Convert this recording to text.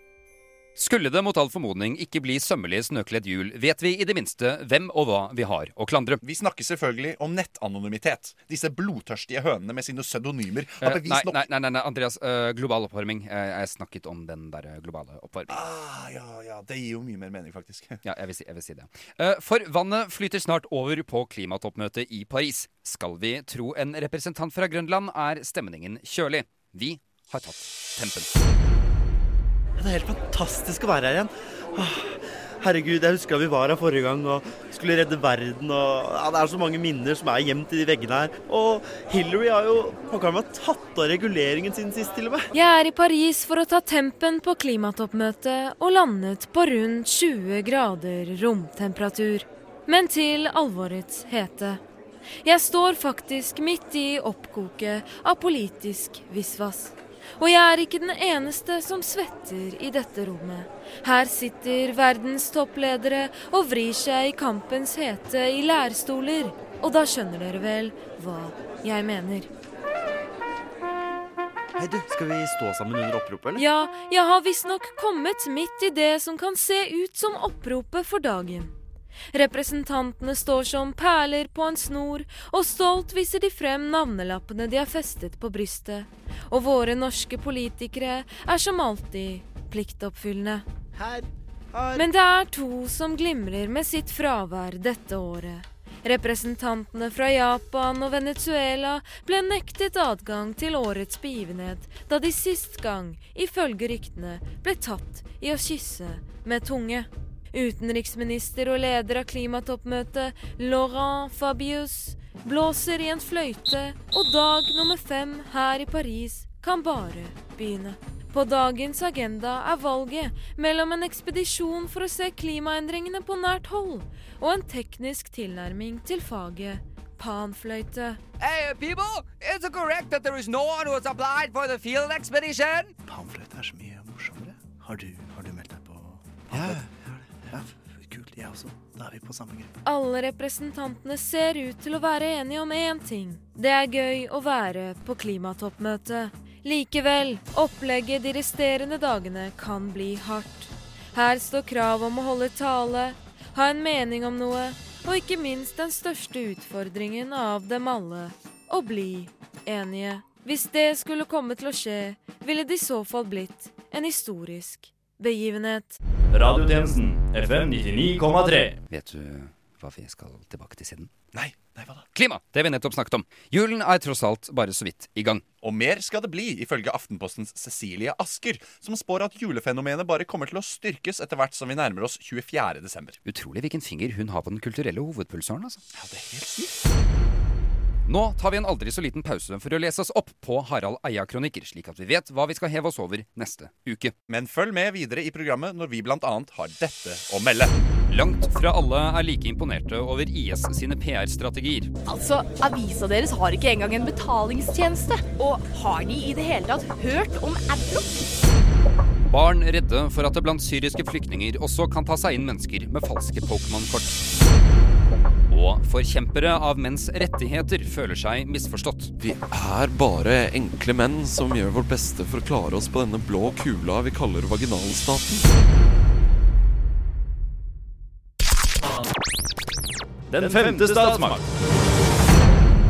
Skulle det mot all formodning ikke bli sømmelig snøkledd jul, vet vi i det minste hvem og hva vi har å klandre. Vi snakker selvfølgelig om nettanonymitet. Disse blodtørstige hønene med sine pseudonymer har Eh, nei, bevist nok nei, nei, nei, nei, Andreas. Øh, global oppvarming. Eh, jeg snakket om den der globale oppvarming. Ah, ja, ja, det gir jo mye mer mening, faktisk. Ja, jeg vil si, jeg vil si det. For vannet flyter snart over på klimatoppmøtet i Paris. Skal vi tro en representant fra Grønland, er stemningen kjølig. Vi har tatt tempen. Det er helt fantastisk å være her igjen. Herregud, jeg husker vi var her forrige gang og skulle redde verden. og ja, Det er så mange minner som er gjemt i de veggene her. Og Hillary har jo pokker meg tatt av reguleringen sin sist, til og med. Jeg er i Paris for å ta tempen på klimatoppmøtet og landet på rundt 20 grader romtemperatur. Men til alvorets hete. Jeg står faktisk midt i oppkoket av politisk visvas. Og jeg er ikke den eneste som svetter i dette rommet. Her sitter verdens toppledere og vrir seg i kampens hete i lærstoler. Og da skjønner dere vel hva jeg mener. Hei, du, Skal vi stå sammen under oppropet, eller? Ja, jeg har visstnok kommet midt i det som kan se ut som oppropet for dagen. Representantene står som perler på en snor, og stolt viser de frem navnelappene de har festet på brystet. Og våre norske politikere er som alltid pliktoppfyllende. Her, Men det er to som glimrer med sitt fravær dette året. Representantene fra Japan og Venezuela ble nektet adgang til årets begivenhet da de sist gang, ifølge ryktene, ble tatt i å kysse med tunge. Utenriksminister og leder av klimatoppmøtet, Laurent Fabius, blåser i en fløyte, og dag nummer fem her i Paris kan bare begynne. På dagens agenda er valget mellom en ekspedisjon for å se klimaendringene på nært hold og en teknisk tilnærming til faget panfløyte. Hey, people! Is it correct that there is no one who has applied for the field expedition? Panfløyte er så mye morsommere. Har du, har du meldt deg på pamfløyte? Ja, kult. Jeg også. Da er vi på samme gruppe. Alle representantene ser ut til å være enige om én ting. Det er gøy å være på klimatoppmøtet. Likevel, opplegget de resterende dagene kan bli hardt. Her står krav om å holde tale, ha en mening om noe, og ikke minst den største utfordringen av dem alle å bli enige. Hvis det skulle komme til å skje, ville det i så fall blitt en historisk begivenhet. Radiotjenesten FM 99,3. Vet du hva vi skal tilbake til siden? Nei, nei, hva da? Klima! Det vi nettopp snakket om. Julen er tross alt bare så vidt i gang. Og mer skal det bli, ifølge Aftenpostens Cecilie Asker, som spår at julefenomenet bare kommer til å styrkes etter hvert som vi nærmer oss 24. desember. Utrolig hvilken finger hun har på den kulturelle hovedpulsåren, altså. Ja, det er helt sykt. Nå tar vi en aldri så liten pause for å lese oss opp på Harald Eia-kronikker, slik at vi vet hva vi skal heve oss over neste uke. Men følg med videre i programmet når vi blant annet har dette å melde. Langt fra alle er like imponerte over IS sine PR-strategier. Altså, Avisa deres har ikke engang en betalingstjeneste. Og har de i det hele tatt hørt om Adblock? Barn redde for at det blant syriske flyktninger også kan ta seg inn mennesker med falske Pokémon-kort. Og forkjempere av menns rettigheter føler seg misforstått. Vi er bare enkle menn som gjør vårt beste for å klare oss på denne blå kula vi kaller vaginalstaten. Den femte statsmakt.